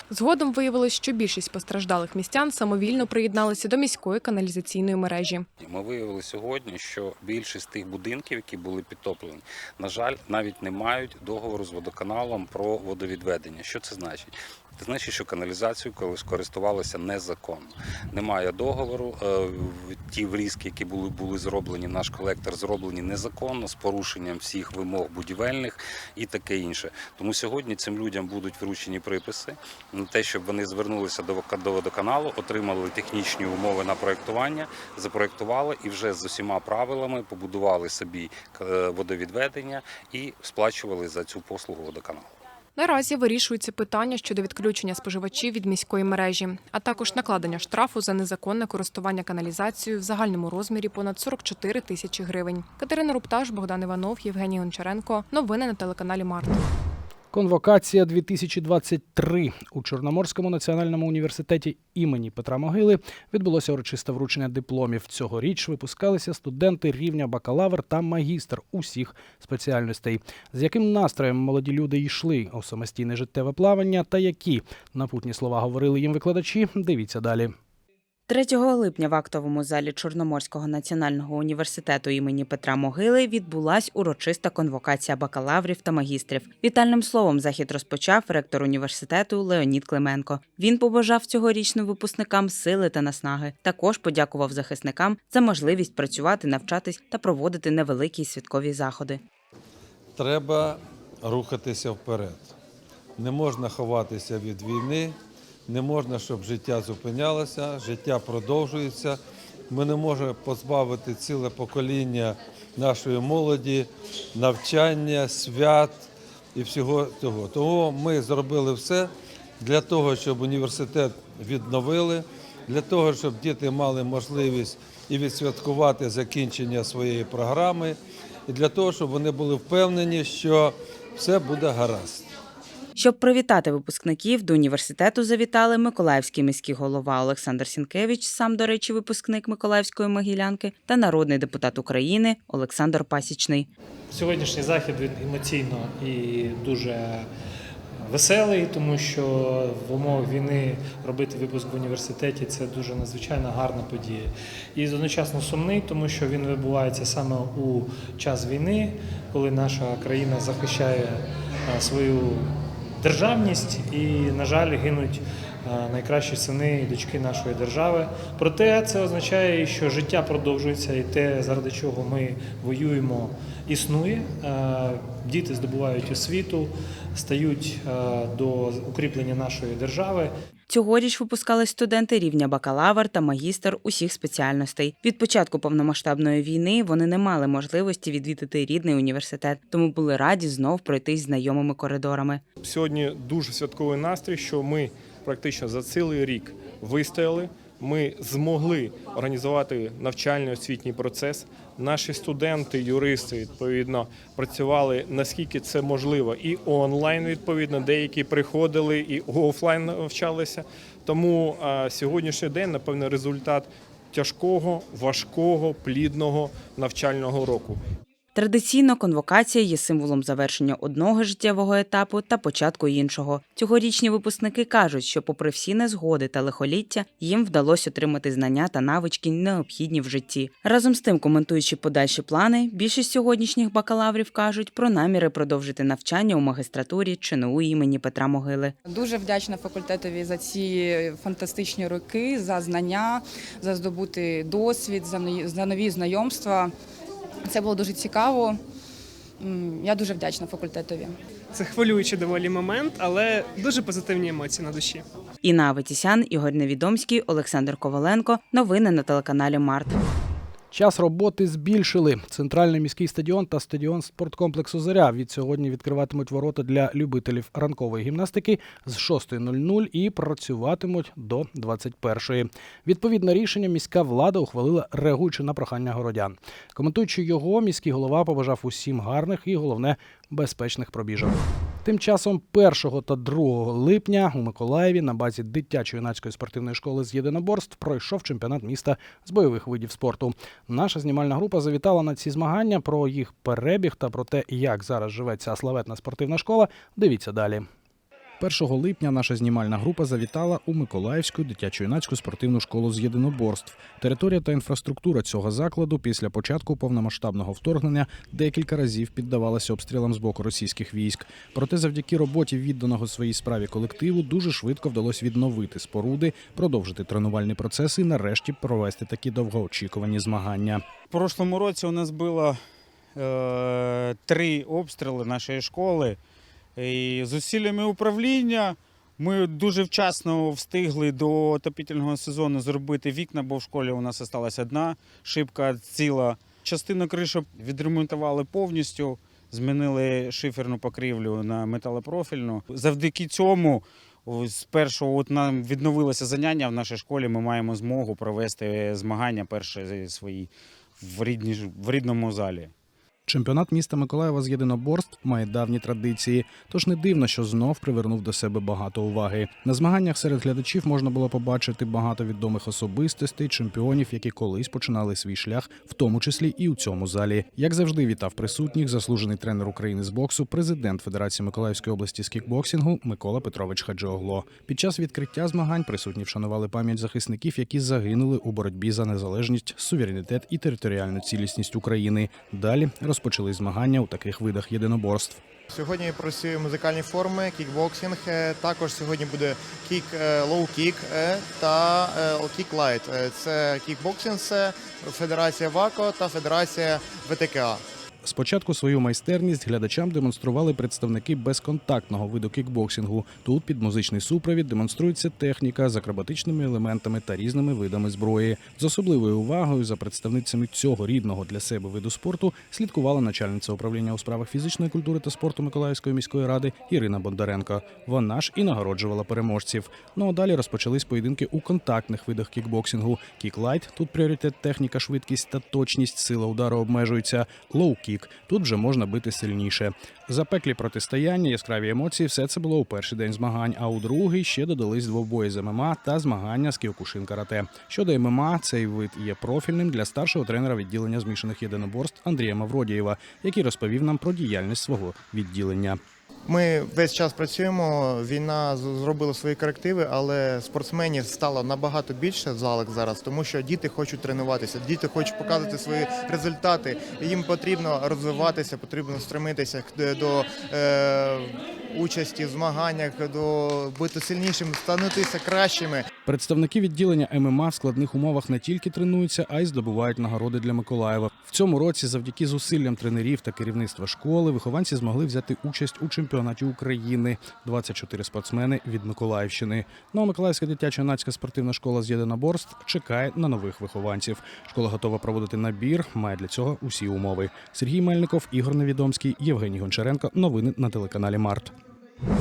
Згодом виявилось, що більшість постраждалих містян самовільно приєдналися до міської каналізаційної мережі. Ми виявили сьогодні, що більшість тих будинків, які були підтоплені, на жаль, навіть не мають договору з водоканалом про водовідведення. Що це значить? Це значить, що каналізацію користувалися незаконно. Немає договору. е, Ті врізки, які були, були зроблені, наш колектор зроблені незаконно з порушенням всіх вимог будівельних і таке інше. Тому сьогодні цим людям будуть вручені приписи на те, щоб вони звернулися до водоканалу, отримали технічні умови на проектування, запроектували і вже з усіма правилами побудували собі е, водовідведення і сплачували за цю послугу водоканалу. Наразі вирішується питання щодо відключення споживачів від міської мережі, а також накладення штрафу за незаконне користування каналізацією в загальному розмірі понад 44 тисячі гривень. Катерина Рупташ, Богдан Іванов, Євгеній Гончаренко. Новини на телеканалі Март. Конвокація 2023 у Чорноморському національному університеті імені Петра Могили відбулося урочисте вручення дипломів. Цьогоріч випускалися студенти рівня бакалавр та магістр усіх спеціальностей. З яким настроєм молоді люди йшли у самостійне життєве плавання та які напутні слова говорили їм викладачі. Дивіться далі. 3 липня в актовому залі Чорноморського національного університету імені Петра Могили відбулась урочиста конвокація бакалаврів та магістрів. Вітальним словом захід розпочав ректор університету Леонід Клименко. Він побажав цьогорічним випускникам сили та наснаги. Також подякував захисникам за можливість працювати, навчатись та проводити невеликі святкові заходи. Треба рухатися вперед. Не можна ховатися від війни, не можна, щоб життя зупинялося, життя продовжується. Ми не можемо позбавити ціле покоління нашої молоді, навчання, свят і всього цього. Тому ми зробили все для того, щоб університет відновили, для того, щоб діти мали можливість і відсвяткувати закінчення своєї програми, і для того, щоб вони були впевнені, що все буде гаразд. Щоб привітати випускників, до університету завітали Миколаївський міський голова Олександр Сінкевич, сам, до речі, випускник Миколаївської могилянки, та народний депутат України Олександр Пасічний. Сьогоднішній захід він емоційно і дуже веселий, тому що в умовах війни робити випуск в університеті це дуже надзвичайно гарна подія. І одночасно сумний, тому що він відбувається саме у час війни, коли наша країна захищає е, свою державність і, на жаль, гинуть е, найкращі сини і дочки нашої держави. Проте це означає, що життя продовжується, і те, заради чого ми воюємо, існує. Е, Діти здобувають освіту, стають е, до укріплення нашої держави. Цьогоріч випускались студенти рівня бакалавр та магістр усіх спеціальностей. Від початку повномасштабної війни вони не мали можливості відвідати рідний університет, тому були раді знов пройтись знайомими коридорами. Сьогодні дуже святковий настрій, що ми практично за цілий рік вистояли. Ми змогли організувати навчальний освітній процес. Наші студенти, юристи відповідно працювали наскільки це можливо, і онлайн відповідно деякі приходили і офлайн навчалися. Тому сьогоднішній день, напевно, результат тяжкого, важкого, плідного навчального року. Традиційно конвокація є символом завершення одного життєвого етапу та початку іншого. Цьогорічні випускники кажуть, що, попри всі незгоди та лихоліття, їм вдалося отримати знання та навички, необхідні в житті. Разом з тим, коментуючи подальші плани, більшість сьогоднішніх бакалаврів кажуть про наміри продовжити навчання у магістратурі ЧНУ імені Петра Могили. Дуже вдячна факультетові за ці фантастичні роки, за знання, за здобути досвід, за нові- знайомства. Це було дуже цікаво. Я дуже вдячна факультетові. Це хвилюючий доволі момент, але дуже позитивні емоції на душі. Інна Аветісян, Ігор Невідомський, Олександр Коваленко. Новини на телеканалі Март. Час роботи збільшили. Центральний міський стадіон та стадіон спорткомплексу Заря від сьогодні відкриватимуть ворота для любителів ранкової гімнастики з 6.00 і працюватимуть до 21.00. Відповідне рішення міська влада ухвалила, реагуючи на прохання городян. Коментуючи його, міський голова побажав усім гарних і головне безпечних пробіжок. Тим часом 1 та 2 липня у Миколаєві на базі дитячо-юнацької спортивної школи з єдиноборств пройшов чемпіонат міста з бойових видів спорту. Наша знімальна група завітала на ці змагання про їх перебіг та про те, як зараз живе ця славетна спортивна школа. Дивіться далі. 1 липня наша знімальна група завітала у Миколаївську дитячо-юнацьку спортивну школу з єдиноборств. Територія та інфраструктура цього закладу після початку повномасштабного вторгнення декілька разів піддавалася обстрілам з боку російських військ. Проте, завдяки роботі відданого своїй справі колективу, дуже швидко вдалося відновити споруди, продовжити тренувальний процес і нарешті провести такі довгоочікувані змагання. В прошлому році у нас було е, три обстріли нашої школи. І з усиллями управління ми дуже вчасно встигли до отопительного сезону зробити вікна, бо в школі у нас залишилась одна шибка ціла. Частину криші відремонтували повністю, змінили шиферну покрівлю на металопрофільну. Завдяки цьому з першого от нам відновилося заняття в нашій школі. Ми маємо змогу провести змагання перші свої в, рідні, в рідному залі. Чемпіонат міста Миколаєва з єдиноборств має давні традиції, тож не дивно, що знов привернув до себе багато уваги. На змаганнях серед глядачів можна було побачити багато відомих особистостей, чемпіонів, які колись починали свій шлях, в тому числі і у цьому залі. Як завжди, вітав присутніх заслужений тренер України з боксу, президент Федерації Миколаївської області з кікбоксингу Микола Петрович Хаджогло. Під час відкриття змагань присутні вшанували пам'ять захисників, які загинули у боротьбі за незалежність, суверенітет і територіальну цілісність України. Далі розпочали змагання у таких видах єдиноборств. Сьогодні працює музикальні форми, кікбоксинг. е, Також сьогодні буде кік е, лоу-кік е, та кік лайт. Це кікбоксинг, це Федерація ВАКО та Федерація ВТКА. Спочатку свою майстерність глядачам демонстрували представники безконтактного виду кікбоксингу. Тут під музичний супровід демонструється техніка з акробатичними елементами та різними видами зброї. З особливою увагою за представницями цього рідного для себе виду спорту слідкувала начальниця управління у справах фізичної культури та спорту Миколаївської міської ради Ірина Бондаренко. Вона ж і нагороджувала переможців. Ну а далі розпочались поєдинки у контактних видах кікбоксингу. Кіклайт тут пріоритет техніка, швидкість та точність, сила удару обмежується. Лоу-кік тут вже можна бити сильніше. Запеклі протистояння, яскраві емоції все це було у перший день змагань. А у другий ще додались двобої з ММА та змагання з кіокушин карате. Щодо ММА, цей вид є профільним для старшого тренера відділення змішаних єдиноборств Андрія Мавродієва, який розповів нам про діяльність свого відділення. Ми весь час працюємо. Війна зробила свої корективи, але спортсменів стало набагато більше в залах зараз, тому що діти хочуть тренуватися, діти хочуть показувати свої результати. Їм потрібно розвиватися, потрібно стремитися до е, участі в змаганнях, до бути сильнішим, станутися кращими. Представники відділення ММА в складних умовах не тільки тренуються, а й здобувають нагороди для Миколаєва. В цьому році, завдяки зусиллям тренерів та керівництва школи, вихованці змогли взяти участь у чемпіонаті України. 24 спортсмени від Миколаївщини. Ну а Миколаївська дитячо-юнацька спортивна школа з єдиноборств чекає на нових вихованців. Школа готова проводити набір, має для цього усі умови. Сергій Мельников, Ігор Невідомський, Євгеній Гончаренко. Новини на телеканалі Март.